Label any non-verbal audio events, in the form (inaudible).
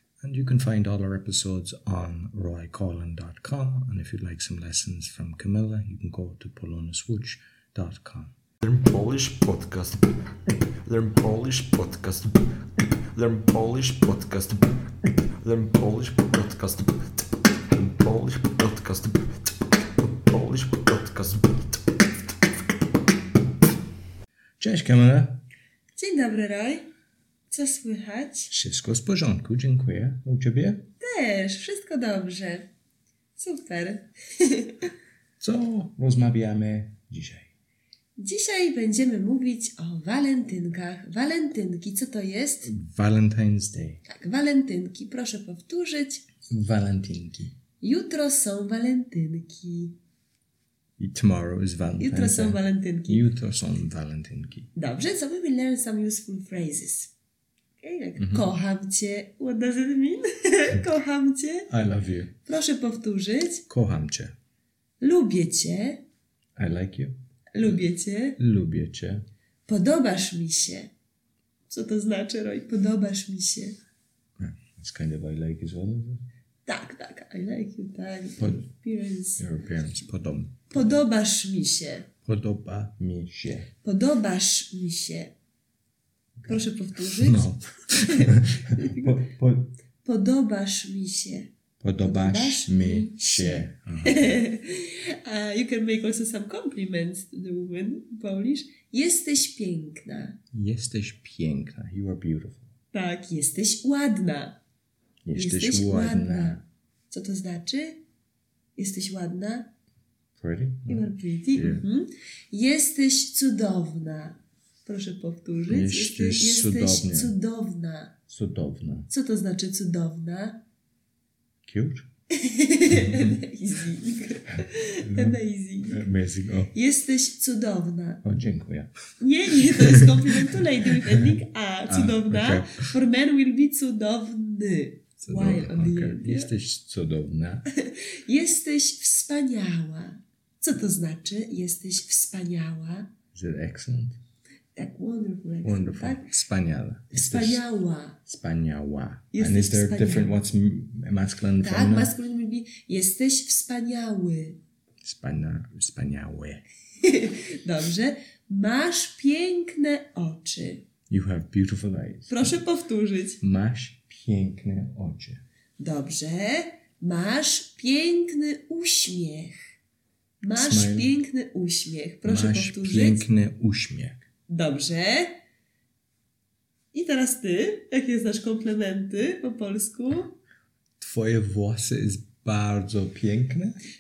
And you can find all our episodes on roycolan.com. And if you'd like some lessons from Camilla, you can go to polonaswitch.com. Learn Polish podcast. Learn Polish podcast. Learn Polish podcast. Learn Polish podcast. Learn Polish podcast. Learn Polish podcast. Cześć Camilla. Dzień dobry, Roy. Co słychać? Wszystko z porządku, dziękuję. U ciebie? Też, wszystko dobrze. Super. Co rozmawiamy dzisiaj? Dzisiaj będziemy mówić o walentynkach. Walentynki, co to jest? Valentine's Day. Tak, walentynki. Proszę powtórzyć. Walentinki. Jutro są walentynki. I Tomorrow is Valentine's Jutro są Day. walentynki. Jutro są walentinki. Dobrze, so we will learn some useful phrases. Okay, jak kocham cię. What does it mean? (laughs) kocham cię. I love you. Proszę powtórzyć. Kocham cię. Lubię cię. I like you. Lubię cię. Lubię cię. Podobasz mi się. Co to znaczy, Roy? Podobasz mi się. It's kind of I like as well, isn't it? Tak, tak, I like you, tak. Pod- Appearance. Your appearance. Podoba. Podobasz mi się. Podoba mi się. Podobasz mi się. Proszę powtórzyć. (laughs) No. po, po, Podobasz mi się. podobasz Podobasz mi mi się. Aha. Uh, you can make also some compliments to the woman in Polish. Jesteś piękna. Jesteś piękna. You are beautiful. Tak, jesteś ładna. Jesteś, Jesteś ładna. ładna. Co to znaczy? Jesteś ładna? Pretty? Uh, You are pretty. Yeah. Mhm. Jesteś cudowna. Proszę powtórzyć. Jesteś cudownie. jesteś cudowna. Cudowna. Co to znaczy cudowna? (laughs) Cute? Mhm. Amazing. Amazing. Amazing. O, Jesteś cudowna. o dziękuję. Nie, nie, to jest compliment to lady with ending A. A, Cudowna. okej. For men will be cudowny. While on the okej. end, nie? Jesteś cudowna. Jesteś wspaniała. Co to znaczy? Jesteś wspaniała. Is it excellent? Tak, wonderful. accent, Wonderful. Tak? Wspaniale. Jesteś Wspaniała. wspaniała. And Jesteś is there wspaniała. different what's m- masculine and Tak, feminine? masculine will be jesteś wspaniały. Wspania- wspaniałe. Dobrze. Masz piękne oczy. You have beautiful eyes. Proszę powtórzyć. Masz piękne oczy. Dobrze. Masz piękny uśmiech. Masz Smile. piękny uśmiech. Proszę Masz powtórzyć. piękny uśmiech. Dobrze. I teraz ty. Jakie znasz komplementy po polsku? Twoje włosy jest bardzo piękne.